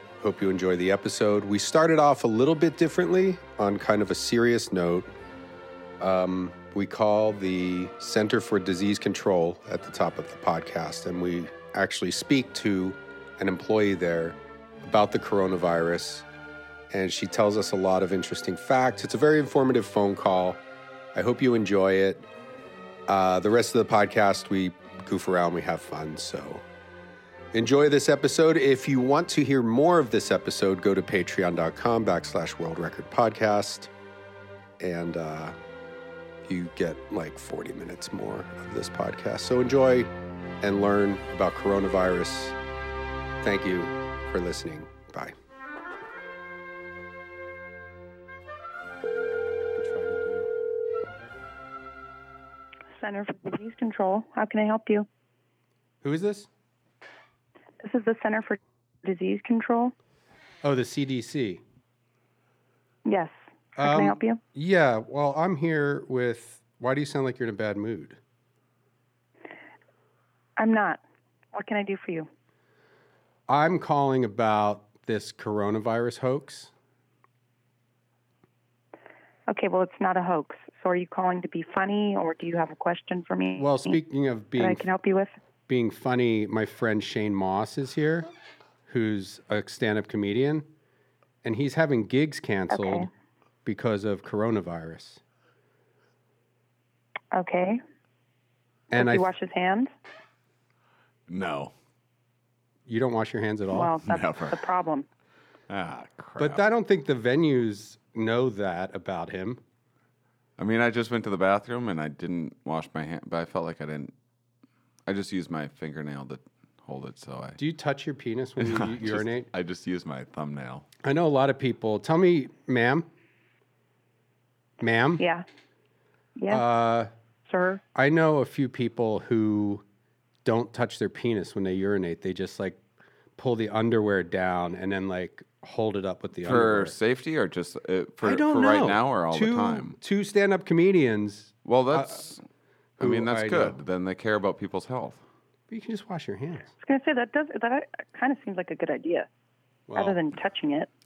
Hope you enjoy the episode. We started off a little bit differently on kind of a serious note. Um, we call the Center for Disease Control at the top of the podcast, and we actually speak to an employee there about the coronavirus. And she tells us a lot of interesting facts. It's a very informative phone call. I hope you enjoy it. Uh, the rest of the podcast, we goof around, we have fun. So enjoy this episode. If you want to hear more of this episode, go to patreon.com backslash world record podcast. And uh, you get like 40 minutes more of this podcast. So enjoy and learn about coronavirus. Thank you for listening. Bye. Center for Disease Control. How can I help you? Who is this? This is the Center for Disease Control. Oh, the CDC. Yes. How Um, can I help you? Yeah, well, I'm here with. Why do you sound like you're in a bad mood? I'm not. What can I do for you? I'm calling about this coronavirus hoax. Okay, well, it's not a hoax. So are you calling to be funny or do you have a question for me? Well, speaking of That I being can help you with? being funny, my friend Shane Moss is here, who's a stand-up comedian, and he's having gigs canceled Okay. because of coronavirus. Okay. And I, Does he wash his hands? No. you don't wash your hands at all. Well, that's never. the problem. Ah, crap. but I don't think the venues know that about him. I mean, I just went to the bathroom and I didn't wash my hand, but I felt like I didn't. I just used my fingernail to hold it, so I. Do you touch your penis when you I u- just- urinate? I just used my thumbnail. I know a lot of people. Tell me, ma'am. Ma'am. Yeah. Yeah, Uh, sir. I know a few people who don't touch their penis when they urinate. They just like pull the underwear down and then like hold it up with the For underwear. safety or just uh, for, I don't for know. right now or all two, the time? Two stand-up comedians. Well, that's. I who mean, that's I good. know. Then they care about people's health. But you can just wash your hands. I was going to say, that does that kind of seems like a good idea rather Well, than touching it.